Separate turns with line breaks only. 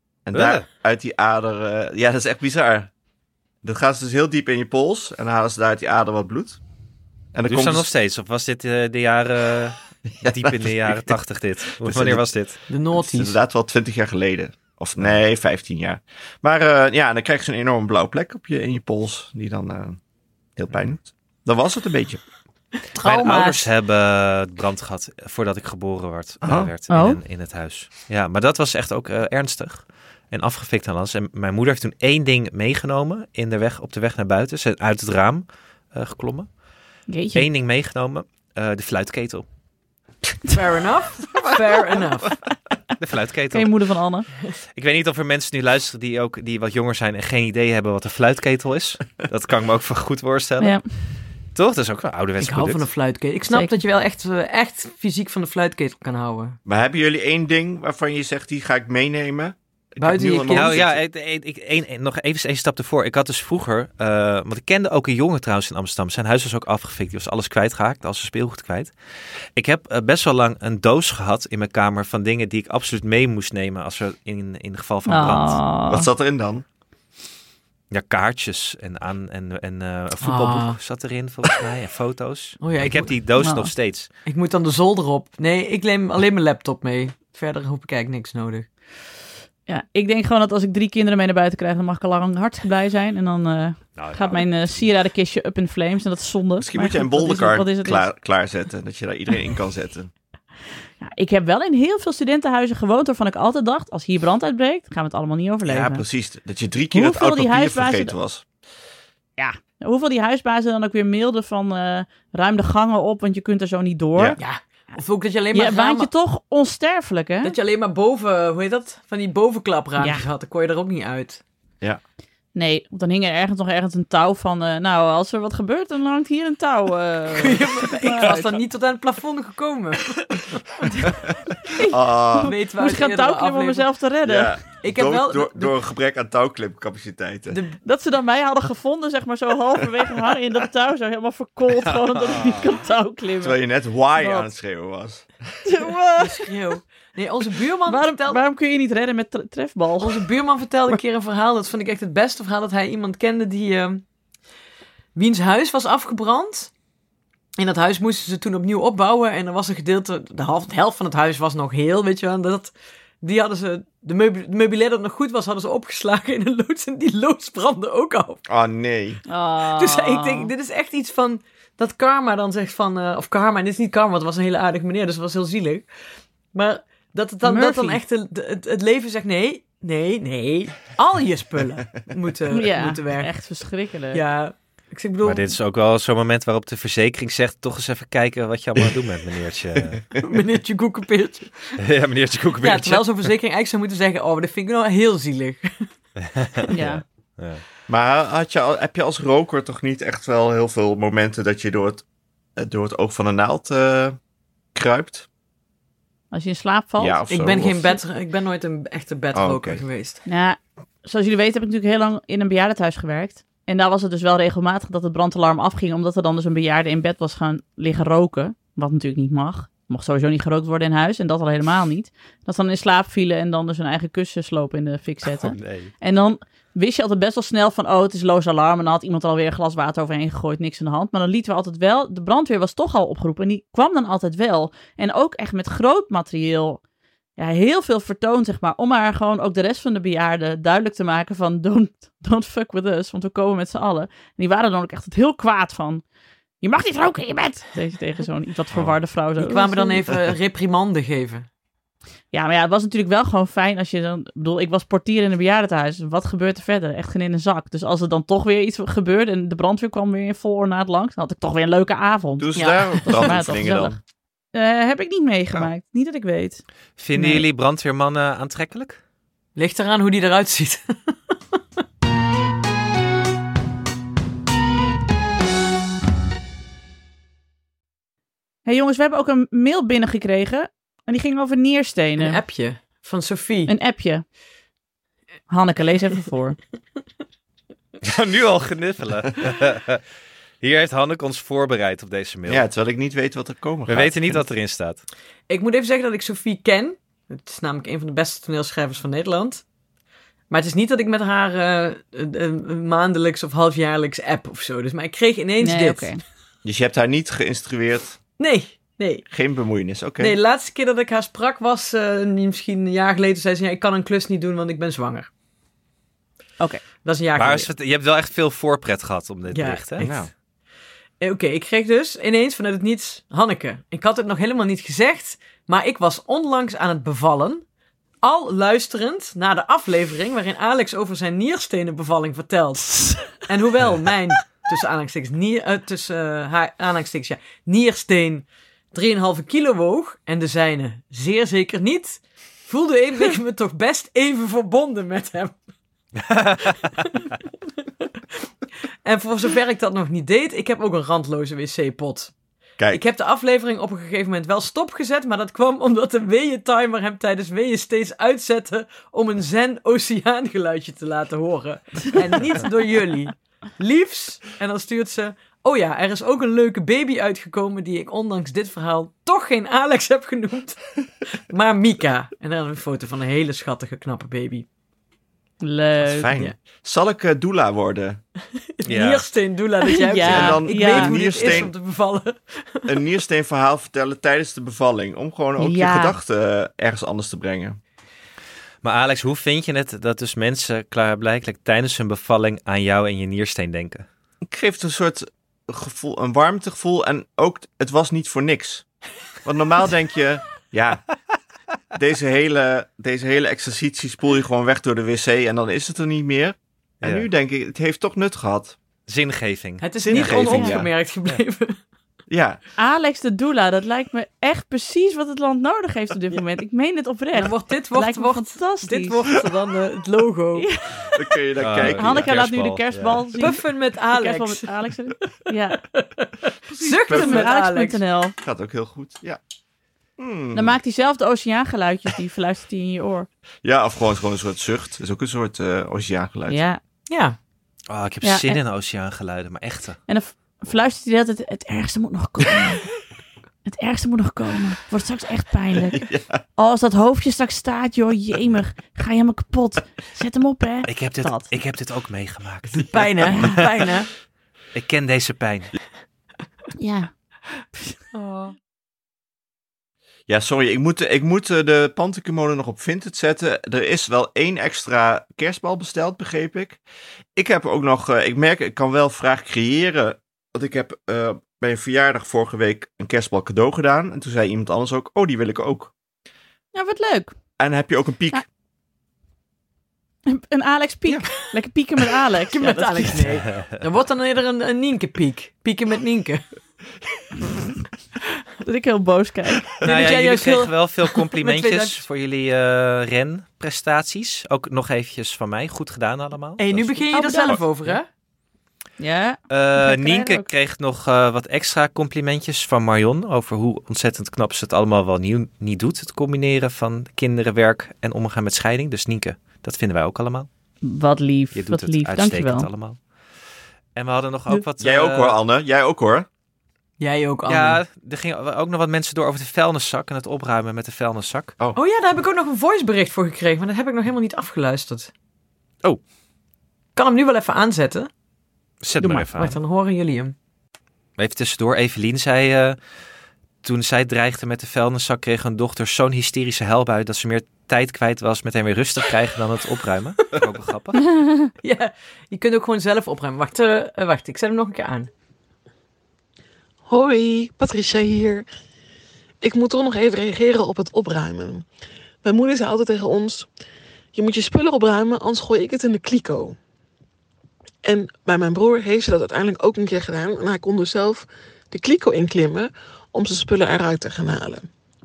En
Eh.
daar uit die ader... eh, ja, dat is echt bizar. Dat gaan ze dus heel diep in je pols. En dan halen ze daar uit die ader wat bloed. En dan
Doe ze dat nog
dus-
steeds? Of was dit eh, de jaren...
Ja,
diep in
dat
de
is-
jaren tachtig dit?
Dus
Wanneer
dat-
was dit?
De
Dat is
Naughties.
inderdaad wel twintig jaar geleden. Of nee, 15 jaar. Maar eh, ja, en dan krijg je zo'n enorme blauwe plek op je, in je pols. Die dan eh, heel pijn doet. Dat was het een beetje.
Mijn ouders
Trauma's.
hebben brand gehad voordat ik geboren werd, eh,
Oh.
werd
Oh.
in, in het huis. Ja, maar dat was echt ook eh, ernstig. En afgefikt en alles. En mijn moeder heeft toen één ding meegenomen in de weg, op de weg naar buiten. Ze is uit het raam eh, geklommen.
jeetje.
Eén ding meegenomen, eh, de fluitketel.
Fair enough. Fair enough.
De fluitketel.
Geen moeder van Anne.
Ik weet niet of er mensen nu luisteren die, ook, die wat jonger zijn en geen idee hebben wat een fluitketel is. Dat kan ik me ook van goed voorstellen.
Ja.
Toch? Dat is ook een ouderwets
Ik hou van een
product.
fluitketel. Ik snap
Zeker.
dat je wel echt, eh, echt fysiek van de fluitketel kan houden.
Maar hebben jullie één ding waarvan je zegt, die ga ik meenemen? Ik
Buiten
heb nu
je
al
kind.
een-
Nou ja, ik, ik, ik- één- één- nog even een stap ervoor. Ik had dus vroeger, eh, want ik kende ook een jongen trouwens in Amsterdam. Zijn huis was ook afgefikt. Die was alles kwijtgeraakt, al zijn speelgoed kwijt. Ik heb eh, best wel lang een doos gehad in mijn kamer van dingen die ik absoluut mee moest nemen als er in, in het geval van brand.
Ah.
Wat zat erin dan?
Ja, kaartjes en, aan, en, en eh, een voetbalboek
Ah.
zat erin volgens mij en foto's.
Oh ja,
ik,
ik
heb
moet-
die doos
Nou.
nog steeds.
Ik moet dan de zolder op. Nee, ik neem alleen mijn laptop mee. Verder hoef ik eigenlijk niks nodig.
Ja, ik denk gewoon dat als ik drie kinderen mee naar buiten krijg, dan mag ik al lang hartstikke blij zijn. En dan eh,
Nou
gaat mijn eh, sieradenkistje up in flames en dat is zonde.
Misschien
Maar
moet je een
goed, wat is het-
bolderkar
wat is het-
klaar, klaarzetten. Dat je daar iedereen in kan zetten.
Ja, ik heb wel in heel veel studentenhuizen gewoond waarvan ik altijd dacht, als hier brand uitbreekt, gaan we het allemaal niet overleven.
Ja, precies. Dat je drie keer het
Hoeveel
oud
die
papier
huisbazen-
vergeten was.
Hoeveel die huisbazen dan ook weer mailden van eh, ruim de gangen op, want je kunt er zo niet door.
Ja.
Ja. Of ook dat je alleen maar,
Je waant
ramen-
je toch onsterfelijk, hè?
dat je alleen maar boven, hoe heet dat? Van die bovenklapraampjes
Ja.
had. Dan kon je er ook niet uit.
Nee, want dan hing er ergens nog ergens een touw van, eh, nou, als er wat gebeurt, dan hangt hier een touw. eh.
ik was dan niet tot aan het plafond gekomen.
Ah,
Weet waar
Oh.
het
Moest gaan
eerdere
touwklimmen om
aflevering-
mezelf te redden.
ja.
Ik heb
door,
wel-
door,
de-
door een gebrek aan touwklimcapaciteiten.
De,
Dat ze dan mij hadden gevonden, zeg maar, zo halverwege hangen in dat touw. Zo helemaal verkoold, gewoon omdat ik niet kan touwklimmen.
Terwijl je net why
Wat?
aan het schreeuwen was.
de schreeuw. Nee, onze buurman
Waarom,
vertelde...
waarom kun je niet redden met tre- trefbal?
Onze buurman vertelde een keer een verhaal. Dat vond ik echt het beste verhaal. Dat hij iemand kende die. ehm, wiens huis was afgebrand. En dat huis moesten ze toen opnieuw opbouwen. En er was een gedeelte. De, half, de helft van het huis was nog heel, weet je wel. en Dat, Die hadden ze, de meubi- het meubilair dat nog goed was, hadden ze opgeslagen in een loods. En die loods brandde ook af.
Oh nee.
Oh.
Dus ik denk, dit is echt iets van, dat karma dan zegt van, eh, of karma, en dit is niet karma, want het was een hele aardige meneer, dus het was heel zielig. Maar dat, het dan, dat dan
Murphy.
echt de- de- het, het leven zegt, nee, nee, nee, al je spullen moeten,
ja,
moeten werken.
echt verschrikkelijk.
Ja, ik zeg- bedoel...
Maar dit is ook wel zo'n moment waarop de verzekering zegt... toch eens even kijken wat je allemaal aan het doen bent, meneertje.
meneertje koekenpeertje.
ja, meneertje
Ja,
Koekenbeertje.
terwijl zo'n verzekering eigenlijk zou moeten zeggen... oh, maar dat vind ik nou heel zielig.
ja.
Ja.
Maar had je, al- heb je als roker toch niet echt wel heel veel momenten dat je door het, eh, door het oog van een naald eh, kruipt?
Als je in slaap valt.
Ja, of zo,
Ik ben,
of-
geen bed, ik ben nooit een echte bedroker
Oh, oké.
geweest.
Nou, zoals jullie weten heb ik natuurlijk heel lang in een bejaardentehuis gewerkt. En daar was het dus wel regelmatig dat het brandalarm afging, omdat er dan dus een bejaarde in bed was gaan liggen roken. Wat natuurlijk niet mag. Mocht sowieso niet gerookt worden in huis en dat al helemaal niet. Dat ze dan in slaap vielen en dan dus hun eigen kussensloop in de fik
Oh,
zetten.
nee.
En dan wist je altijd best wel snel van, oh, het is loos alarm. En dan had iemand alweer een glas water overheen gegooid, niks aan de hand. Maar dan lieten we altijd wel, de brandweer was toch al opgeroepen. En die kwam dan altijd wel. En ook echt met groot materieel. Ja, heel veel vertoond, zeg maar. Om maar gewoon ook de rest van de bejaarden duidelijk te maken van, don't, don't fuck with us. Want we komen met z'n allen. En die waren dan ook echt heel kwaad van, je mag niet roken in je bed. Tegen, tegen zo'n iets wat verwarde vrouw. Zo,
Die kwamen dan
"Oh,
even reprimanden geven.
ja, maar ja, het was natuurlijk wel gewoon fijn als je dan... Ik bedoel, ik was portier in een bejaardentehuis. Wat gebeurt er verder? Echt geen in een zak. Dus als er dan toch weer iets gebeurde en de brandweer kwam weer in vol ornaat langs, dan had ik toch weer een leuke avond.
Doen ze
Ja.
daar ook
was wel
brandoefeningen dan?
Eh, heb ik niet meegemaakt. Niet dat ik weet.
Vinden
Nee.
jullie brandweermannen aantrekkelijk?
Ligt eraan hoe die eruit ziet.
hey, jongens, we hebben ook een mail binnengekregen. En die ging over neerstenen.
Een appje van Sophie.
Een appje. Hanneke, lees even voor.
Ja, nu al geniffelen. Hier heeft Hanneke ons voorbereid op deze mail.
Ja, terwijl ik niet weet wat er komen
We
gaat.
weten niet wat erin staat.
Ik moet even zeggen dat ik Sophie ken. Het is namelijk een van de beste toneelschrijvers van Nederland. Maar het is niet dat ik met haar eh, een- een maandelijks of halfjaarlijks app of zo. Dus, maar ik kreeg ineens
nee,
dit.
oké.
Dus je hebt haar niet geïnstrueerd.
Nee, nee.
Geen bemoeienis, oké.
Nee, de laatste keer dat ik haar sprak was eh, misschien een jaar geleden. Zei ze, ja, ik kan een klus niet doen, want ik ben zwanger.
Oké.
Dat is een jaar
Maar
geleden.
is het- je hebt wel echt veel voorpret gehad om dit
Ja,
bericht, hè?
echt.
Nou.
Eh, Oké, ik kreeg dus ineens vanuit het niets Hanneke. Ik had het nog helemaal niet gezegd, maar ik was onlangs aan het bevallen. Al luisterend naar de aflevering waarin Alex over zijn nierstenenbevalling vertelt. En hoewel mijn, tussen aanhalingstekens, nier, eh, tussen, eh, haar- aanhalingstekens, ja, niersteen 3,5 kilo woog en de zijne zeer zeker niet, voelde ik me toch best even verbonden met hem. En voor zover ik dat nog niet deed, ik heb ook een randloze wc-pot.
Kijk,
Ik heb de aflevering op een gegeven moment wel stopgezet, maar dat kwam omdat de weeën-timer hem tijdens weeën steeds uitzette om een zen-oceaangeluidje te laten horen. En niet door jullie. Liefs. En dan stuurt ze, oh ja, er is ook een leuke baby uitgekomen die ik ondanks dit verhaal toch geen Alex heb genoemd, maar Mika. En dan een foto van een hele schattige, knappe baby.
Leuk.
fijn.
eh, ja.
Zal ik eh, doula worden?
Ja.
Niersteen doula dat jij hebt
Ja,
gedaan.
en dan
Ik
ja.
weet hoe dit is
niersteen-
om te bevallen.
Een niersteenverhaal vertellen tijdens de bevalling. Om gewoon ook
Ja.
je gedachten eh, ergens anders te brengen.
Maar Alex, hoe vind je het dat dus mensen klaarblijkelijk tijdens hun bevalling aan jou en je niersteen denken?
Ik geef het een soort gevoel, een warmtegevoel. En ook, het was niet voor niks. Want normaal denk je, ja, deze hele, deze hele exercitie spoel je gewoon weg door de wc en dan is het er niet meer. En
Ja.
nu denk ik, het heeft toch nut gehad.
Zingeving.
Het is niet
Zingeving,
onopgemerkt gebleven.
Ja,
Alex de Doula, dat lijkt me echt precies wat het land nodig heeft op dit moment. Ik meen het oprecht.
Dan wordt dit
Het
wordt,
lijkt me
wordt,
fantastisch.
dit wordt dan eh, het logo.
Ja.
dan kun je daar
Ah,
kijken.
Hanneke
Hanneke
ja.
laat nu de
kerstbal.
kerstbal zien.
Puffen met
De kerstbal
Alex.
met Alex. erin. Ja,
Zuchten
Puffen
met
met
Alex.
Alex.nl.
Gaat ook heel goed, ja. Hmm.
Dan maakt hij zelf de oceaangeluidjes, die fluistert hij in je oor.
Ja, of gewoon, gewoon een soort zucht. is ook een soort eh oceaangeluid.
Ja.
Ja.
Oh, ik heb
Ja,
zin
en-
in oceaangeluiden, maar echte.
En dan f- fluistert hij dat het, het ergste moet nog komen. Het ergste moet nog komen. Het Wordt straks echt pijnlijk. Oh, als dat hoofdje straks staat, joh, jemig. Ga je helemaal kapot. Zet hem op, hè.
Ik heb dit,
Dat.
ik heb dit ook meegemaakt.
Pijn hè? Pijn hè?
Ik ken
Oh.
deze pijn.
Ja.
Ja, sorry, ik moet, ik moet eh, de pantykimono nog op Vinted zetten. Er is wel één extra kerstbal besteld, begreep ik. Ik heb ook nog, eh, ik merk, ik kan wel vraag creëren. Want ik heb eh, bij een verjaardag vorige week een kerstbal cadeau gedaan. En toen zei iemand anders ook, oh, die wil ik ook.
Ja, wat leuk.
En heb je ook een piek?
Ja. Een Alex piek. Lekker pieken met Alex. Ja,
met
dat-
Alex, nee. Dan wordt dan eerder een, een Nienke-piek. Pieken met Nienke.
Dat ik heel boos kijk.
dat
Nou ja,
jij
jullie
juist
kregen
heel-
wel veel
met 2000.
complimentjes voor jullie eh, renprestaties. Ook nog eventjes van mij. Goed gedaan allemaal.
Hé, nu
Dat is
begin je
Oh,
er
bedankt.
zelf over, hè?
Ja.
Eh,
krijgen
Nienke
ook.
kreeg nog eh, wat extra complimentjes van Marion over hoe ontzettend knap ze het allemaal wel nieuw, niet doet. Het combineren van kinderen, werk en omgaan met scheiding. Dus Nienke, dat vinden wij ook allemaal.
Wat lief.
Je doet
wat
het
lief.
uitstekend
Dankjewel.
allemaal. En we hadden nog ook wat...
Jij ook
eh,
hoor, Anne. Jij ook hoor.
Jij ook, Anne.
Ja, er gingen ook nog wat mensen door over de vuilniszak en het opruimen met de vuilniszak.
Oh ja, daar heb ik ook nog een voicebericht voor gekregen, maar dat heb ik nog helemaal niet afgeluisterd.
Oh.
Kan hem nu wel even aanzetten?
Zet
Doe
maar
maar,
even aan.
wacht, dan horen jullie hem.
Even tussendoor, Evelien zei... eh, toen zij dreigde met de vuilniszak, kreeg hun dochter zo'n hysterische helbui... dat ze meer tijd kwijt was met hem weer rustig krijgen dan het opruimen. Vond ik ook wel grappig.
Ja, je kunt ook gewoon zelf opruimen. Wacht, eh, eh, wacht, ik zet hem nog een keer aan.
Hoi, Patricia hier. Ik moet toch nog even reageren op het opruimen. Mijn moeder zei altijd tegen ons: Je moet je spullen opruimen, anders gooi ik het in de kliko. En bij mijn broer heeft ze dat uiteindelijk ook een keer gedaan. En hij kon dus zelf de kliko inklimmen om zijn spullen eruit te gaan halen.